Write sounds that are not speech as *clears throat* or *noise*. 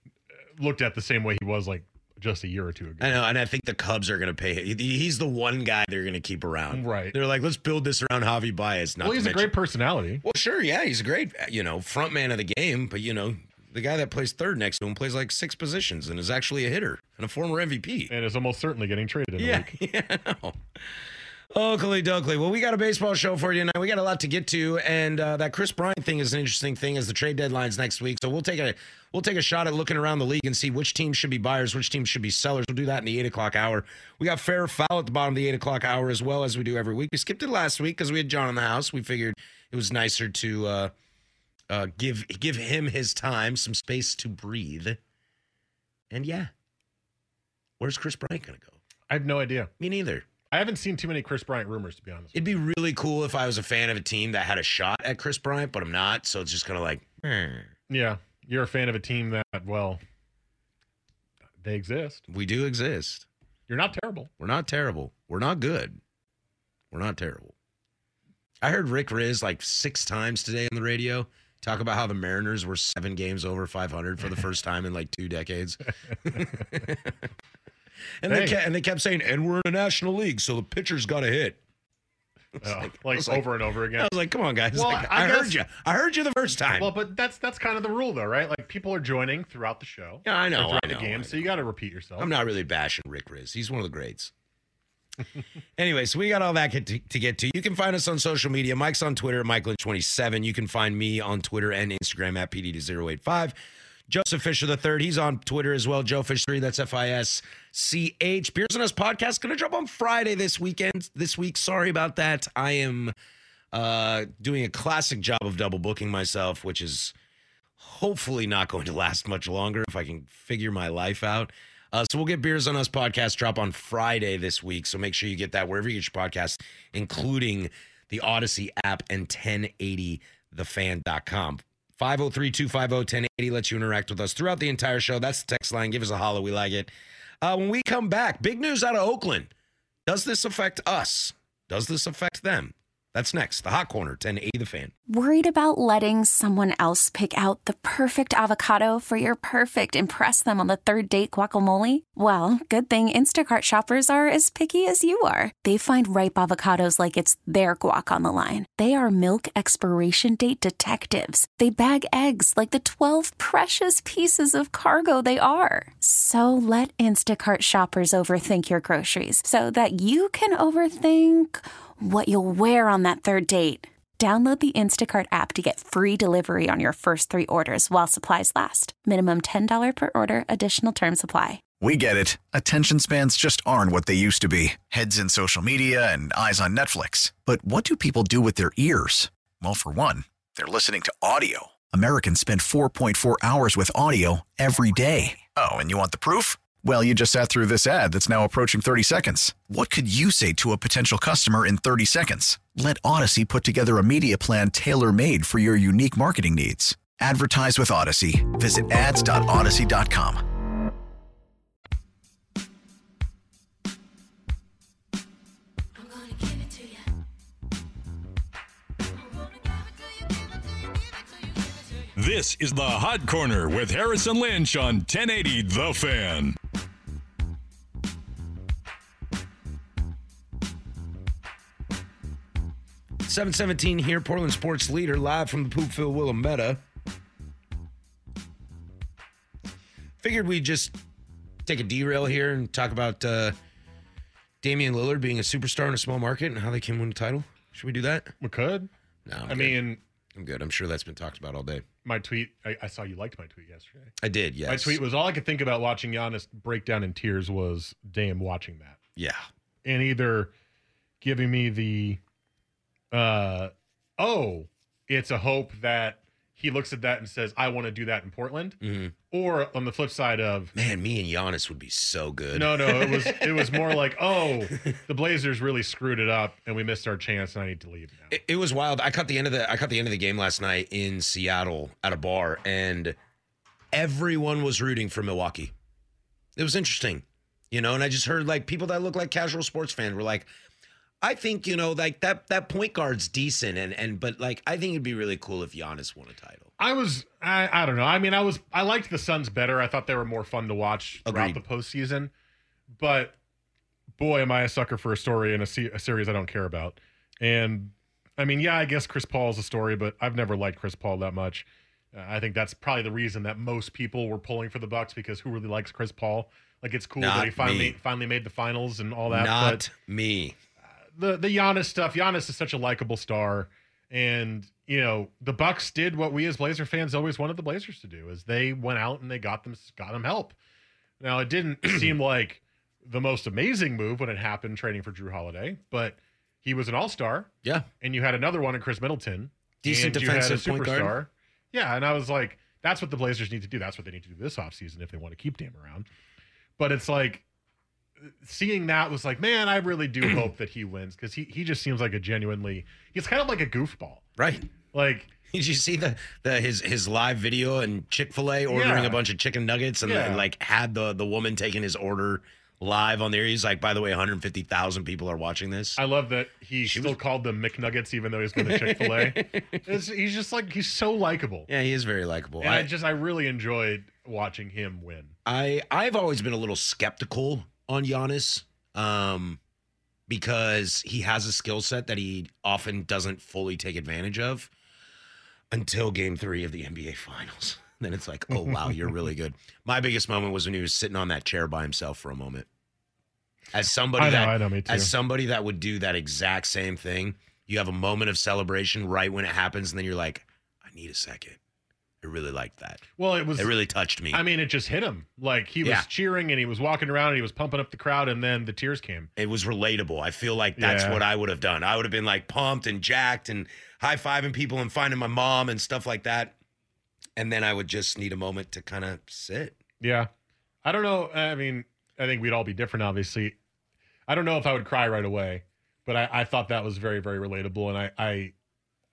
looked at the same way he was like just a year or two ago. I know, and I think the Cubs are going to pay. he- He's the one guy they're going to keep around. Right. They're like, let's build this around Javi Baez. Not Well, to he's a mention- great personality. Well, sure, yeah, he's a great, you know, front man of the game, but you know, the guy that plays third next to him plays like six positions and is actually a hitter and a former MVP. and is almost certainly getting traded in a Yeah, *laughs* week. yeah. I know. Oakley Doakley. Well, we got a baseball show for you tonight. We got a lot to get to, and uh, that Chris Bryant thing is an interesting thing as the trade deadline's next week. So we'll take a we'll take a shot at looking around the league and see which teams should be buyers, which teams should be sellers. We'll do that in the eight o'clock hour. We got fair or foul at the bottom of the eight o'clock hour as well as we do every week. We skipped it last week because we had John in the house. We figured it was nicer to uh, uh, give give him his time, some space to breathe. And yeah, where's Chris Bryant gonna go? I have no idea. Me neither. I haven't seen too many Chris Bryant rumors, to be honest. It'd be really cool if I was a fan of a team that had a shot at Chris Bryant, but I'm not. So it's just kind of like, eh. Yeah, you're a fan of a team that, well, they exist. we do exist. You're not *laughs* terrible. We're not terrible. We're not good. We're not terrible. I heard Rick Riz like six times today on the radio talk about how the Mariners were seven games over 500 for the *laughs* first time in like two decades. and, they Hey. kept, and they kept saying, and we're in the National League, so the pitcher's got to hit. Uh, like was like- over and over I again. was like, come on, guys. Well, Like, I, I heard guess- you. I heard you the first time. Well, but that's that's kind of the rule, though, right? Like people are joining throughout the show. Yeah, I know, or Throughout I know, the game, I so you got to repeat yourself. I'm not really bashing Rick Riz. He's one of the greats. *laughs* anyway, so we got all that to, to get to. You can find us on social media. Mike's on Twitter, MikeLynch27. You can find me on Twitter and Instagram at PD085. Joseph Fisher the third, he's on Twitter as well. Joe Fish three, that's F I S C H. Beers and Us podcast gonna drop on Friday this weekend. This week, sorry about that. I am uh doing a classic job of double booking myself, which is hopefully not going to last much longer if I can figure my life out. Uh, so we'll get Beers on Us podcast drop on Friday this week. So make sure you get that wherever you get your podcast, including the Odyssey app and 1080thefan.com. 503-250-1080 lets you interact with us throughout the entire show. That's the text line. Give us a holler. We like it. Uh, when we come back, big news out of Oakland. Does this affect us? Does this affect them? That's next. The Hot Corner, 1080 The Fan. Worried about letting someone else pick out the perfect avocado for your perfect impress them on the third date guacamole? Well, good thing Instacart shoppers are as picky as you are. They find ripe avocados like it's their guac on the line. They are milk expiration date detectives. They bag eggs like the 12 precious pieces of cargo they are. So let Instacart shoppers overthink your groceries so that you can overthink what you'll wear on that third date. Download the Instacart app to get free delivery on your first three orders while supplies last. Minimum $10 per order, additional term supply. We get it. Attention spans just aren't what they used to be heads in social media and eyes on Netflix. But what do people do with their ears? Well, for one, they're listening to audio. Americans spend 4.4 hours with audio every day. Oh, and you want the proof? Well, you just sat through this ad that's now approaching 30 seconds. What could you say to a potential customer in 30 seconds? Let Odyssey put together a media plan tailor made for your unique marketing needs. Advertise with Odyssey. Visit ads.odyssey.com. This is the Hot Corner with Harrison Lynch on 1080 The Fan. Seven seventeen here, Portland sports leader, live from the Poopville Willamette. Figured we'd just take a derail here and talk about uh, Damian Lillard being a superstar in a small market and how they can win a title. Should we do that? we could. No, I'm I good. mean, I'm good. I'm sure that's been talked about all day. my tweet. I, I saw you liked my tweet yesterday. I did. Yes. My tweet was all I could think about watching Giannis break down in tears was Dame watching that. Yeah. and either giving me the uh oh it's a hope that he looks at that and says, I want to do that in Portland. Mhm. Or on the flip side of, Man, me and Giannis would be so good. no, no, it was it *laughs* was more like, oh, the Blazers really screwed it up and we missed our chance and I need to leave now. It, it was wild. I caught the end of the I caught the end of the game last night in Seattle at a bar, and everyone was rooting for Milwaukee. It was interesting, you know. And I just heard like people that look like casual sports fans were like, "I think you know, like that that point guard's decent, and and but like I think it'd be really cool if Giannis won a title." I was I, I don't know. I mean, I was I liked the Suns better. I thought they were more fun to watch throughout Agreed. the postseason. But boy, am I a sucker for a story in a, se- a series I don't care about. And I mean, yeah, I guess Chris Paul's a story, but I've never liked Chris Paul that much. Uh, I think that's probably the reason that most people were pulling for the Bucks because who really likes Chris Paul? Like it's cool Not that he finally me. finally made the finals and all that. Not but- me. the the Giannis stuff. Giannis is such a likable star, and you know the Bucks did what we as Blazer fans always wanted the Blazers to do: is they went out and they got them got them help. Now it didn't *clears throat* seem like the most amazing move when it happened, trading for Drew Holiday, but he was an All Star, Yeah, and you had another one in Chris Middleton, decent and you had a defensive point guard. superstar. Yeah, and I was like, that's what the Blazers need to do. That's what they need to do this offseason if they want to keep Dame around. But it's like seeing that was like, man, I *clears throat* really do hope that he wins because he he just seems like a genuinely he's kind of like a goofball. Right? Like *laughs* Did you see the, the his his live video and Chick Fil A ordering Yeah. a bunch of chicken nuggets and, then Yeah. like had the the woman taking his order live on there? He's like, by the way, 150,000 people are watching this. I love that he She still was- called them McNuggets even though he's going to Chick *laughs* Fil A. He's just like he's so likable, yeah, he is very likable. and I, I, just I really enjoyed watching him win. I I've always been a little skeptical on Giannis, um, because he has a skill set that he often doesn't fully take advantage of until Game Three of the NBA Finals. *laughs* Then it's like, oh wow, you're really *laughs* good. My biggest moment was when he was sitting on that chair by himself for a moment. As somebody I know, that I know, me too. as somebody that would do that exact same thing, you have a moment of celebration right when it happens, and then you're like, I need a second. I really liked that. Well, it was It really touched me. I mean, it just hit him. Like he was Yeah. cheering and he was walking around and he was pumping up the crowd, and then the tears came. it was relatable. I feel like that's Yeah. what I would have done. I would have been like pumped and jacked and high fiving people and finding my mom and stuff like that. And then I would just need a moment to kind of sit. Yeah, I don't know. I mean, I think we'd all be different, obviously. I don't know if I would cry right away, but I, I thought that was very, very relatable, and I, I,